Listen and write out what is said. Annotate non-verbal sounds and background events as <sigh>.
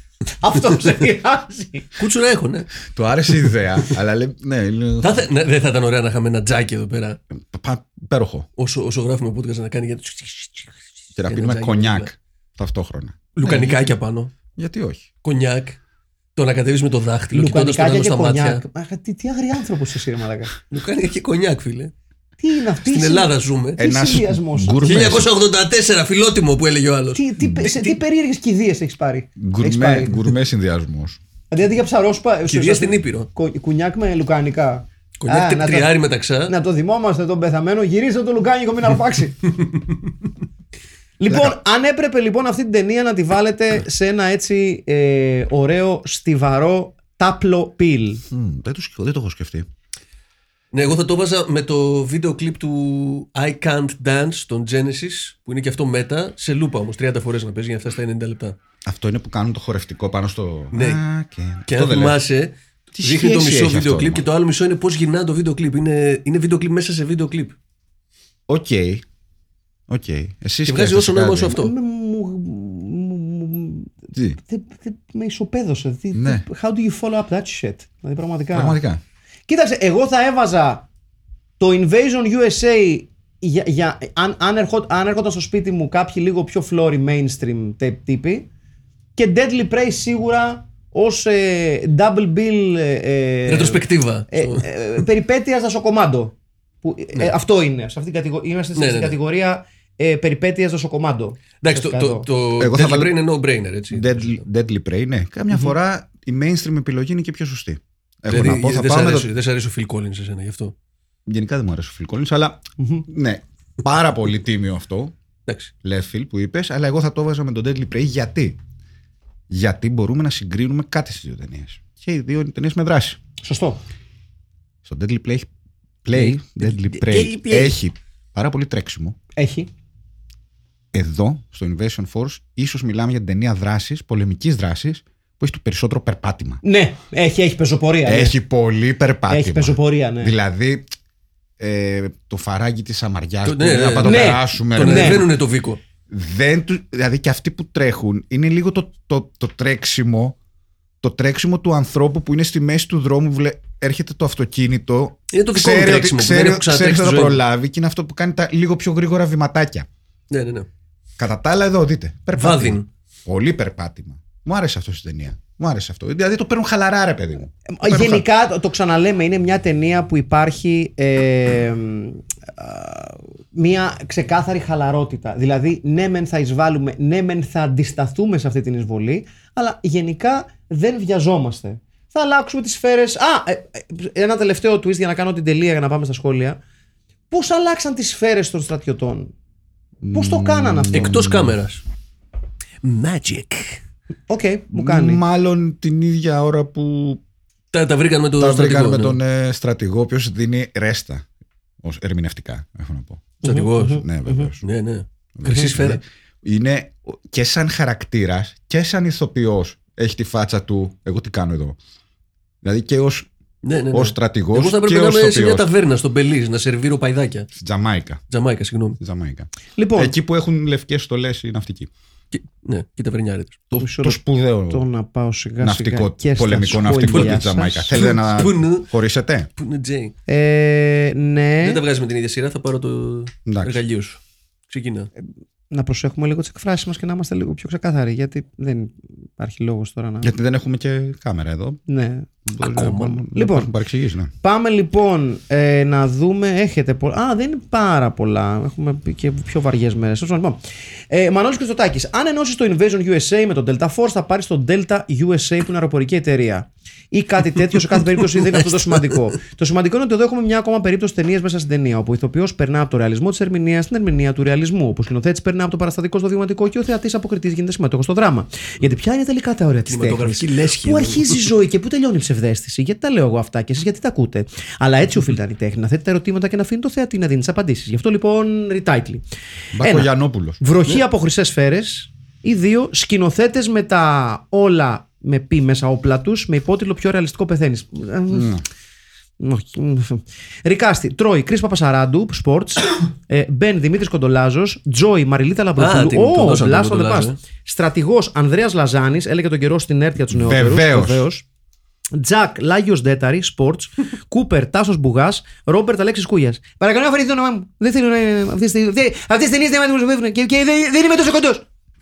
Αυτό σε πειράζει. Κούτσουρα έχω, ναι. Του άρεσε η ιδέα, αλλά λέει. Ναι, λέω, Θα θε- ναι, Δεν θα ήταν ωραία να είχαμε ένα τζάκι εδώ πέρα πα- υπέροχο. όσο, όσο γράφουμε podcast να κάνει για. Και να Ένα πίνουμε τζάκι κονιάκ δίπλα. ταυτόχρονα. Λουκανικάκια πάνω. Γιατί όχι. Κονιάκ. Το να κατέβει με το δάχτυλο κοιτώντα τον Λουκανικάκια άλλο και στα κονιάκ. μάτια. Μα, Τι, τι άγριο άνθρωπο εσύ, ρε Μαλάκα. Λουκάνικα και κονιάκ, φίλε. Τι είναι αυτή η Στην συ- Ελλάδα ζούμε. Ένας συνδυασμός. γκουρμέ 1984, φιλότιμο που έλεγε ο άλλο. Τι, τι, σε τι περίεργε κηδείε έχει πάρει. Έχεις γκουρμέ- πάρει. γκουρμέ συνδυασμό. Δηλαδή αντί για ψαρόσπα. Κυρία στην Ήπειρο. κο- Κουνιάκ με λουκάνικα. Α, Κονιάκ να το- τριάρι μεταξά. Να το θυμόμαστε τον πεθαμένο, γυρίστε το λουκάνικο, μην <laughs> αρπάξει. λοιπόν, αν έπρεπε λοιπόν αυτή την ταινία να τη βάλετε σε ένα έτσι ε, ωραίο, στιβαρό τάπλο πιλ. Δεν το σκεφ- δεν το έχω σκεφτεί. Ναι, εγώ θα το βάζα με το βίντεο κλιπ του I Can't Dance των Genesis, που είναι και αυτό μετά, σε λούπα όμω. 30 φορέ να παίζει για να φτάσει στα 90 λεπτά. Αυτό είναι που κάνουν το χορευτικό πάνω στο. Ναι. Α, και... Και αυτό αν δεν λέω. θυμάσαι, Τι δείχνει το σχέση έχει μισό βίντεο αυτό, κλιπ και το άλλο μισό είναι πώ γυρνά το βίντεο κλιπ. Είναι, είναι βίντεο κλιπ μέσα σε βίντεο κλιп. Οκ. Οκ. Εσύ Και βγάζει όσο νόημα όσο αυτό. Με- μου- μου- μου- Τι. δεν- δεν- Με ισοπαίδωσε. Τι- Ναι. How do you follow up that shit? Δηλαδή πραγματικά. Πραγματικά. Κοίταξε, εγώ θα έβαζα το Invasion USA για, για, αν, αν, ερχό- αν έρχονταν στο σπίτι μου κάποιοι λίγο πιο φλόροι mainstream τε- τύποι και Deadly Prey σίγουρα ως ε, double bill ε, ε, Ρετροσπεκτίβα. ε, ε, περιπέτειας δασοκομάντο. Που, ε, ε, αυτό είναι. Σε αυτή την κατηγο... Είμαστε στην Ναι, ναι, ναι. κατηγορία ε, περιπέτειας δασοκομάντο. Εντάξει, το, το, το Εγώ Εγώ θα θα βάλω- Brain είναι no-brainer, έτσι. Deadly, Deadly Prey, ναι. καμια φορά η mainstream επιλογή είναι και πιο σωστή. Έχω να πω, θα Δηλαδή, δεν, σ' πάω με το- αρέσει, δεν σ' αρέσει ο Phil Collins εσένα γι' αυτό. Γενικά δεν μου αρέσει ο Phil Collins, αλλά ναι, πάρα πολύ τίμιο αυτό, Εντάξει. Left που είπε, αλλά εγώ θα το βάζα με τον Deadly Prey γιατί. Γιατί μπορούμε να συγκρίνουμε κάτι στι δύο ταινίε. Και οι δύο ταινίε με δράση. Σωστό. Στο Deadly Play, play Ναι. Deadly Ε, Prey Deadly Prey. έχει πάρα πολύ τρέξιμο. Έχει. Εδώ, στο Invasion Force, ίσω μιλάμε για την ταινία δράση, πολεμική δράση, που έχει το περισσότερο περπάτημα. Ναι, έχει, έχει πεζοπορία. ναι. Έχει πολύ περπάτημα. έχει πεζοπορία, ναι. Δηλαδή, ε, το φαράγγι τη Αμαριά Το- που ναι, είναι ναι. να πάμε το Ναι. περάσουμε. Τον ρε. ναι. ανεβαίνουνε το Βίκο. Δεν του, δηλαδή και αυτοί που τρέχουν είναι λίγο το, το, το τρέξιμο το τρέξιμο του ανθρώπου που είναι στη μέση του δρόμου βλέ, έρχεται το αυτοκίνητο Είναι το δικό μου ξέρει ότι τρέξιμο που δεν ξέρει, έχω ξέρει ότι ξανατρέξει θα στη το ζωή μου. προλάβει και είναι αυτό που κάνει τα λίγο πιο γρήγορα βηματάκια Ναι, ναι, ναι. κατά τα άλλα εδώ δείτε περπάτημα. Βάδιν. πολύ περπάτημα μου άρεσε αυτό στην ταινία μου άρεσε αυτό δηλαδή το παίρνουν χαλαρά ρε παιδί μου Το Ε, παίρνουν χαλαρά. Γενικά, το, το ξαναλέμε, είναι μια ταινία που υπάρχει ε, μ, α, μια ξεκάθαρη χαλαρότητα. Δηλαδή, ναι, μεν θα εισβάλλουμε, ναι, μεν θα αντισταθούμε σε αυτή την εισβολή, αλλά γενικά δεν βιαζόμαστε. Θα αλλάξουμε τι σφαίρε. Α, ε, ε, ένα τελευταίο twist για να κάνω την τελεία για να πάμε στα σχόλια. Πώ αλλάξαν τι σφαίρε των στρατιωτών, Πώ το κάναν αυτό. Εκτό κάμερα. Magic. Οκ, μου κάνει. μάλλον την ίδια ώρα που Τα, τα βρήκαν με τον τα στρατηγό. βρήκαν με ναι. τον ε, στρατηγό, ο οποίο δίνει ρέστα. Ως ερμηνευτικά, έχω να πω. Στρατηγός. Ναι, βεβαίω. Ναι, ναι. Χρυσή σφαίρα. Είναι και σαν χαρακτήρα και σαν ηθοποιό έχει τη φάτσα του. Εγώ τι κάνω εδώ. Δηλαδή και ω Ναι, ναι, ναι. ως στρατηγός Εγώ θα και πρέπει να ως είμαι σε μια ηθοποιός. ταβέρνα στον Πελή να σερβίρω παϊδάκια. στη Τζαμάικα. Τζαμάικα, συγγνώμη. Στη Τζαμάικα. Λοιπόν, Εκεί που έχουν λευκέ στολέ οι ναυτικοί. Και, ναι, και ταβερνιάριδε. Το, μισό το σπουδαίο το να πάω σιγά σιγά ναυτικό, και στα πολεμικό σχόλια ναυτικό τη σας. Τζαμάικα. Θέλετε να Πού είναι, χωρίσετε. πού είναι Τζέι. Ε, ναι. Δεν τα βγάζει με την ίδια σειρά, θα πάρω το Εντάξει. εργαλείο σου. Ξεκινά. να προσέχουμε λίγο τι εκφράσει μα και να είμαστε λίγο πιο ξεκάθαροι. Γιατί δεν υπάρχει λόγο τώρα να. Γιατί δεν έχουμε και κάμερα εδώ. Ναι. Ακόμα. Έχουν Λοιπόν, παρεξηγήσει, ναι. πάμε λοιπόν ε, να δούμε. Έχετε πολλά. Α, δεν είναι πάρα πολλά. Έχουμε πει και πιο βαριέ μέρε. Λοιπόν, ε, Μανώλη Κριστοτάκη. Αν ενώσει το Invasion USA με τον Delta Force, θα πάρει τον Delta USA που είναι αεροπορική εταιρεία. Ή κάτι τέτοιο. Σε κάθε περίπτωση δεν είναι αυτό το σημαντικό. το σημαντικό είναι ότι εδώ έχουμε μια ακόμα περίπτωση ταινία μέσα στην ταινία. Όπου ο ηθοποιό περνά από το ρεαλισμό τη ερμηνεία στην ερμηνεία του ρεαλισμού. Όπου ο σκηνοθέτη περνά από το παραστατικό στο δηματικό και ο θεατή αποκριτή γίνεται συμμετόχο στο δράμα. Γιατί ποια είναι τελικά τα ωραία τη Κινηματογραφική τέχνη. λέσχη Πού είναι. αρχίζει η ζωή και πού τελειώνει η ψευδέστηση. Γιατί τα λέω εγώ αυτά και εσεί γιατί τα ακούτε. Αλλά έτσι οφείλει να είναι η τέχνη. Να θέτει τα ερωτήματα και να αφήνει το θεατή να δίνει τι απαντήσει. Γι' αυτό λοιπόν retitle. Ένα. Μπακογιανόπουλο. Βροχή από χρυσέ σφαίρε ή δύο σκηνοθέτε με τα όλα με πει μέσα όπλα του με υπότιτλο πιο ρεαλιστικό πεθαίνει. Ναι. Ρικάστη, Τρόι, Κρίσ Παπασαράντου, Sports, ε, Μπεν Δημήτρη Κοντολάζο, Τζόι, Μαριλίτα Λαμπροκούλου, την- τον ο δώσαν τον Blast on the Κοντολάζο, Past, ε. στρατηγό Ανδρέα Λαζάνη, έλεγε τον καιρό στην έρτια του νεότερου. Βεβαίως. Τζακ, Λάγιο Δέταρη, Sports, Κούπερ, Τάσο Μπουγά, Ρόμπερτ Αλέξη Κούγια. Παρακαλώ να φέρει το όνομά μου. Δεν θέλω να. Αυτέ τι ταινίε δεν με αντιμετωπίζουν και, και δεν, δεν είμαι τόσο κοντό.